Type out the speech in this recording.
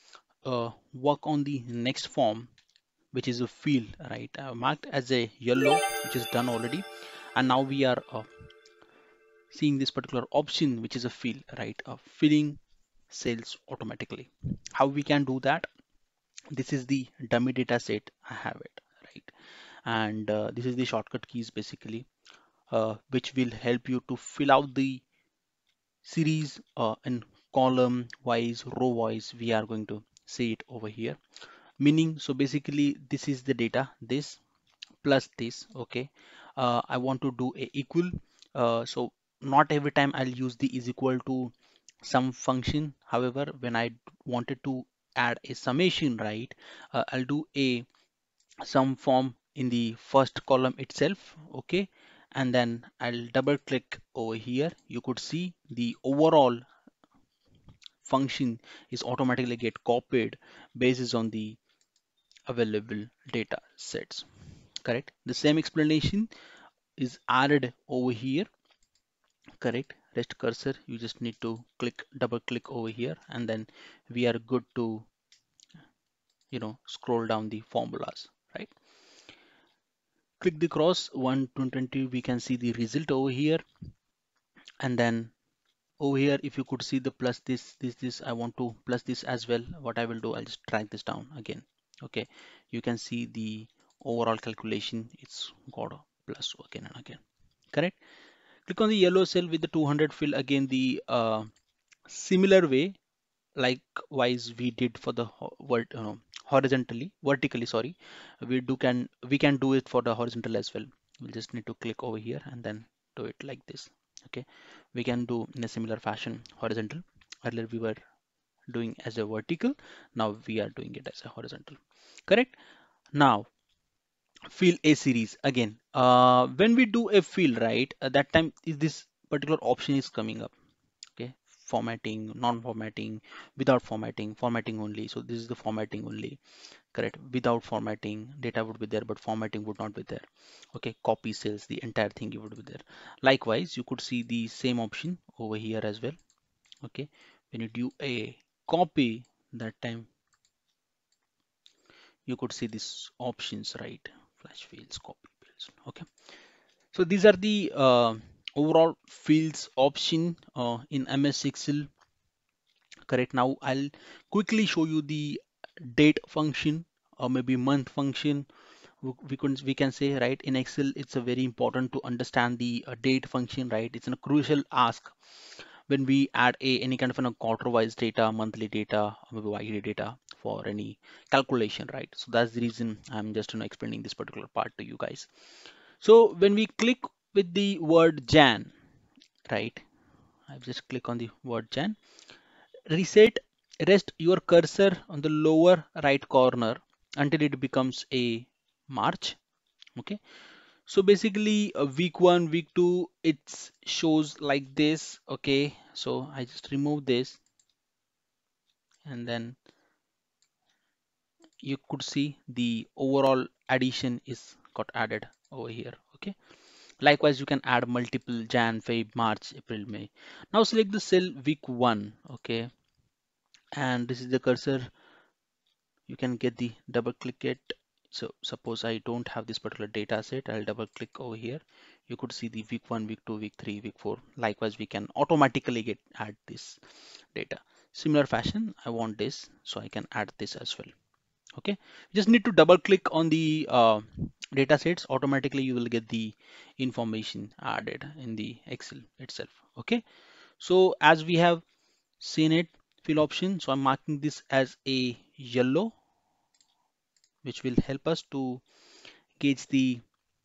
uh, work on the next form which is a field right uh, marked as a yellow which is done already. And now we are uh, seeing this particular option which is a field right uh, filling cells automatically. How we can do that? This is the dummy data set. I have it right. And uh, this is the shortcut keys basically uh, which will help you to fill out the series uh, in column wise row wise we are going to see it over here. Meaning so basically this is the data this plus this okay? Uh, I want to do a equal uh, so not every time I'll use the is equal to sum function. However when I wanted to add a summation right uh, I'll do a sum form in the first column itself okay and then I'll double click over here. You could see the overall function is automatically get copied based on the available data sets. Correct? The same explanation is added over here. Correct? Rest cursor you just need to click double click over here and then we are good to you know scroll down the formulas right click the cross 1 to 20 we can see the result over here. And then over here if you could see the plus this this this I want to plus this as well. What I will do I'll just drag this down again. Okay you can see the overall calculation it's got a plus again and again. Correct? Click on the yellow cell with the 200 fill again the uh, similar way likewise we did for the word know, horizontally vertically sorry we do can we can do it for the horizontal as well. We'll just need to click over here and then do it like this okay? We can do in a similar fashion horizontal. Earlier we were doing as a vertical now we are doing it as a horizontal correct? Now fill a series again uh, when we do a fill right at that time is this particular option is coming up formatting non-formatting without formatting formatting only. So this is the formatting only correct? Without formatting data would be there but formatting would not be there. Okay copy cells the entire thing you would be there. Likewise you could see the same option over here as well. Okay when you do a copy that time you could see these options right? Flash fields copy fields. Okay so these are the uh, overall fields option uh, in MS Excel. Correct. Now I'll quickly show you the date function or maybe month function. We can we can say right in Excel it's a very important to understand the uh, date function right? It's a crucial ask. When we add a any kind of a quarter wise data monthly data maybe yearly data for any calculation right? So that's the reason I'm just you know, explaining this particular part to you guys. So when we click with the word Jan, right? I've just click on the word Jan. Reset, rest your cursor on the lower right corner until it becomes a March. Okay. So basically uh, week one, week two, it shows like this. Okay. So I just remove this and then you could see the overall addition is got added over here. Okay. Likewise, you can add multiple Jan, Feb, March, April, May. Now select the cell week one, okay? And this is the cursor. You can get the double click it. So suppose I don't have this particular data set, I'll double click over here. You could see the week one, week two, week three, week four. Likewise, we can automatically get add this data. Similar fashion, I want this, so I can add this as well okay just need to double click on the uh, data sets automatically you will get the information added in the excel itself okay? So as we have seen it fill option so i'm marking this as a yellow which will help us to gauge the